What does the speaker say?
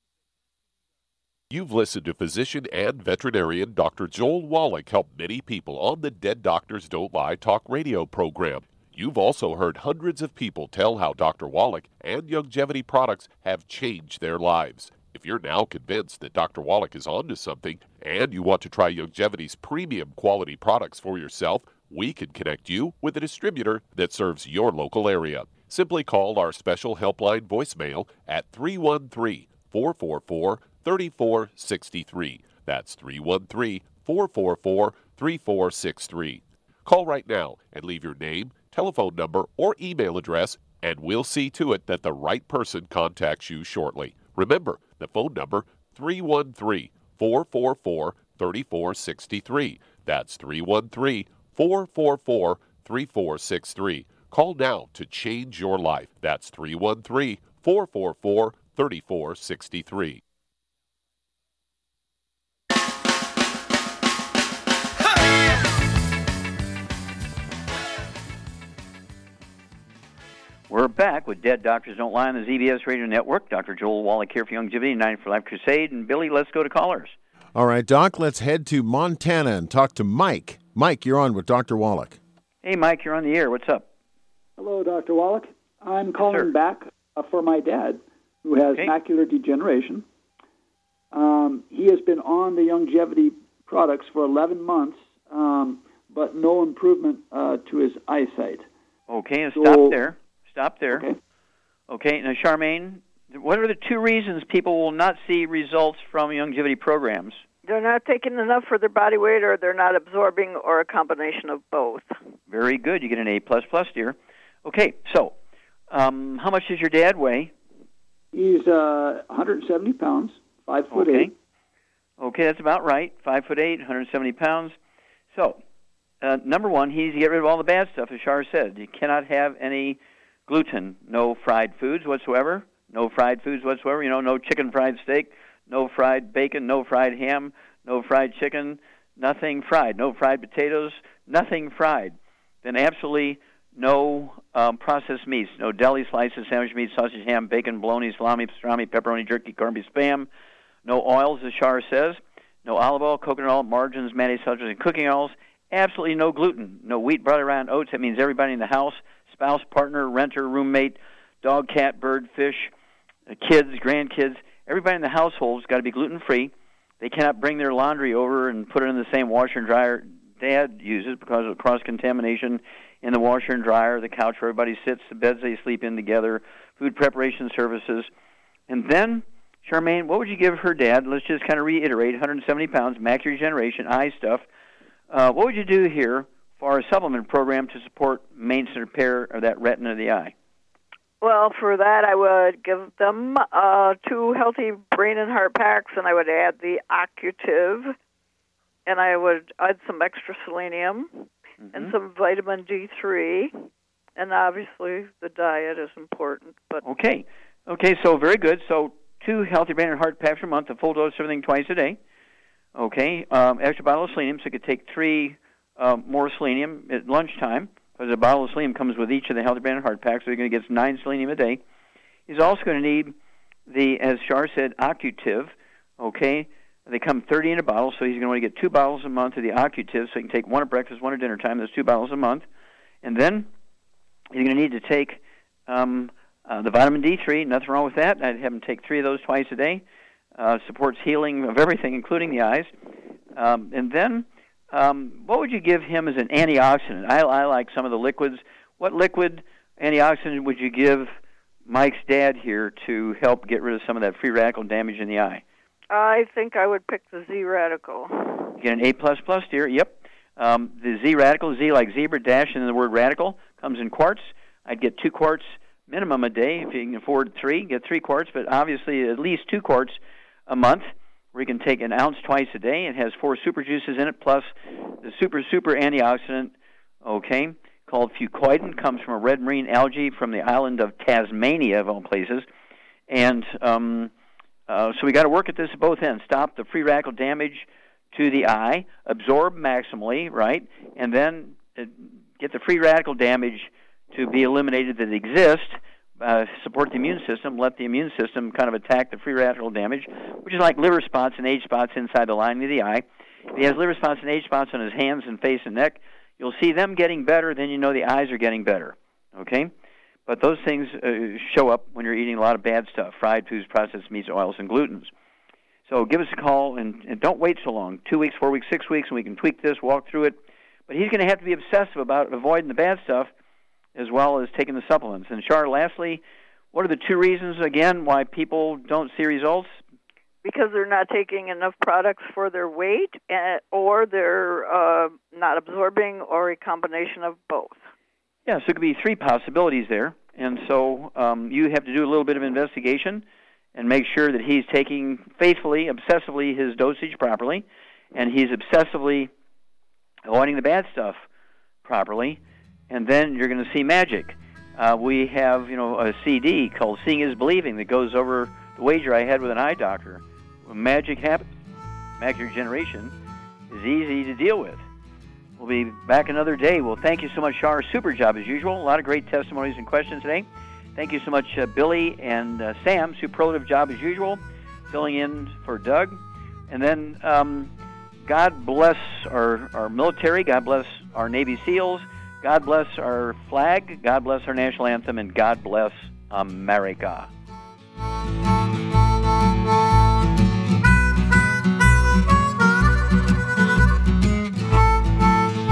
You've listened to physician and veterinarian Dr. Joel Wallach help many people on the Dead Doctors Don't Lie talk radio program. You've also heard hundreds of people tell how Dr. Wallach and Youngevity products have changed their lives. If you're now convinced that Dr. Wallach is onto something and you want to try Youngevity's premium quality products for yourself, we can connect you with a distributor that serves your local area. Simply call our special helpline voicemail at 313 444 3463. That's 313 444 3463. Call right now and leave your name, telephone number, or email address, and we'll see to it that the right person contacts you shortly. Remember, the phone number 313 444 3463. That's 313 444 3463. Call now to change your life. That's 313 444 3463. We're back with Dead Doctors Don't Lie on the ZBS Radio Network. Dr. Joel Wallach here for Youngevity, Nine for Life Crusade. And Billy, let's go to callers. All right, Doc, let's head to Montana and talk to Mike. Mike, you're on with Dr. Wallach. Hey, Mike, you're on the air. What's up? Hello, Dr. Wallach. I'm calling back uh, for my dad, who has Okay. macular degeneration. Um, he has been on the Youngevity products for 11 months, um, but no improvement uh, to his eyesight. Okay, and So- stop there. Stop there. Okay. Okay, now, Charmaine, what are the two reasons people will not see results from Youngevity programs? They're not taking enough for their body weight, or they're not absorbing, or a combination of both. Very good. You get an A plus plus, dear. Okay, so um, how much does your dad weigh? He's uh, 170 pounds, five foot Okay. eight. Okay, that's about right. Five foot eight, 170 pounds. So, uh, number one, he needs to get rid of all the bad stuff, as Shar said. You cannot have any gluten, no fried foods whatsoever, no fried foods whatsoever. You know, no chicken fried steak, no fried bacon, no fried ham, no fried chicken, nothing fried, no fried potatoes, nothing fried. Then absolutely no um, processed meats, no deli slices, sandwich meat, sausage, ham, bacon, bologna, salami, pastrami, pepperoni, jerky, corned beef, spam. No oils, as Shar says. No olive oil, coconut oil, margarines, mayonnaise, sulters, and cooking oils. Absolutely no gluten. No wheat, rye, and oats. That means everybody in the house, spouse, partner, renter, roommate, dog, cat, bird, fish, uh, kids, grandkids, everybody in the household's got to be gluten free. They cannot bring their laundry over and put it in the same washer and dryer Dad uses because of cross contamination in the washer and dryer, the couch where everybody sits, the beds they sleep in together, food preparation services. And then, Charmaine, what would you give her dad? Let's just kind of reiterate 170 pounds, macular degeneration, eye stuff. Uh, what would you do here for a supplement program to support maintenance and repair of that retina of the eye? Well, for that, I would give them uh, two healthy brain and heart packs, and I would add the Occutive, and I would add some extra selenium and some vitamin D3, and obviously the diet is important. But Okay. Okay, so very good. So two healthy brain and heart packs a month, a full dose of everything twice a day. Okay, um, extra bottle of selenium, so you could take three um, more selenium at lunchtime, because a bottle of selenium comes with each of the healthy brain and heart packs, so you're going to get nine selenium a day. He's also going to need the, as Shar said, Occutive. Okay, they come 30 in a bottle, so he's going to want to get two bottles a month of the Occutive, so he can take one at breakfast, one at dinner time. That's two bottles a month, and then You're going to need to take um, uh, the vitamin D3. Nothing wrong with that. I'd have him take three of those twice a day. Uh, supports healing of everything, including the eyes. Um, and then, um, what would you give him as an antioxidant? I, I like some of the liquids. What liquid antioxidant would you give Mike's dad here to help get rid of some of that free radical damage in the eye? I think I would pick the Z radical. Get an A plus plus, dear. Yep. Um, the Z radical, Z like zebra, dash, and the word radical comes in quarts. I'd get two quarts minimum a day. If you can afford three, get three quarts, but obviously at least two quarts a month. Where you can take an ounce twice a day. It has four super juices in it, plus the super super antioxidant. Okay, called fucoidan, comes from a red marine algae from the island of Tasmania, of all places, and um, uh, so we got to work at this at both ends. Stop the free radical damage to the eye, absorb maximally, right, and then uh, get the free radical damage to be eliminated that exist. Uh, support the immune system, let the immune system kind of attack the free radical damage, which is like liver spots and age spots inside the lining of the eye. If he has liver spots and age spots on his hands and face and neck, you'll see them getting better, then you know the eyes are getting better. Okay? But those things uh, show up when you're eating a lot of bad stuff fried foods, processed meats, oils, and glutens. So give us a call and, and don't wait so long two weeks, four weeks, six weeks, and we can tweak this, walk through it. But he's going to have to be obsessive about avoiding the bad stuff as well as taking the supplements. And Char, lastly, what are the two reasons again why people don't see results? Because they're not taking enough products for their weight, eh, or they're uh, not absorbing, or a combination of both. Yeah, so it could be three possibilities there. And so um, you have to do a little bit of investigation and make sure that he's taking faithfully, obsessively his dosage properly, and he's obsessively avoiding the bad stuff properly, and then you're going to see magic. Uh, we have, you know, a CD called "Seeing Is Believing" that goes over the wager I had with an eye doctor. Magic happens, macular generation is easy to deal with. We'll be back another day. Well, thank you so much, Shar. Super job as usual. A lot of great testimonies and questions today. Thank you so much, uh, Billy and uh, Sam. Superlative job as usual, filling in for Doug. And then um, God bless our, our military. God bless our Navy SEALs. God bless our flag. God bless our national anthem. And God bless America.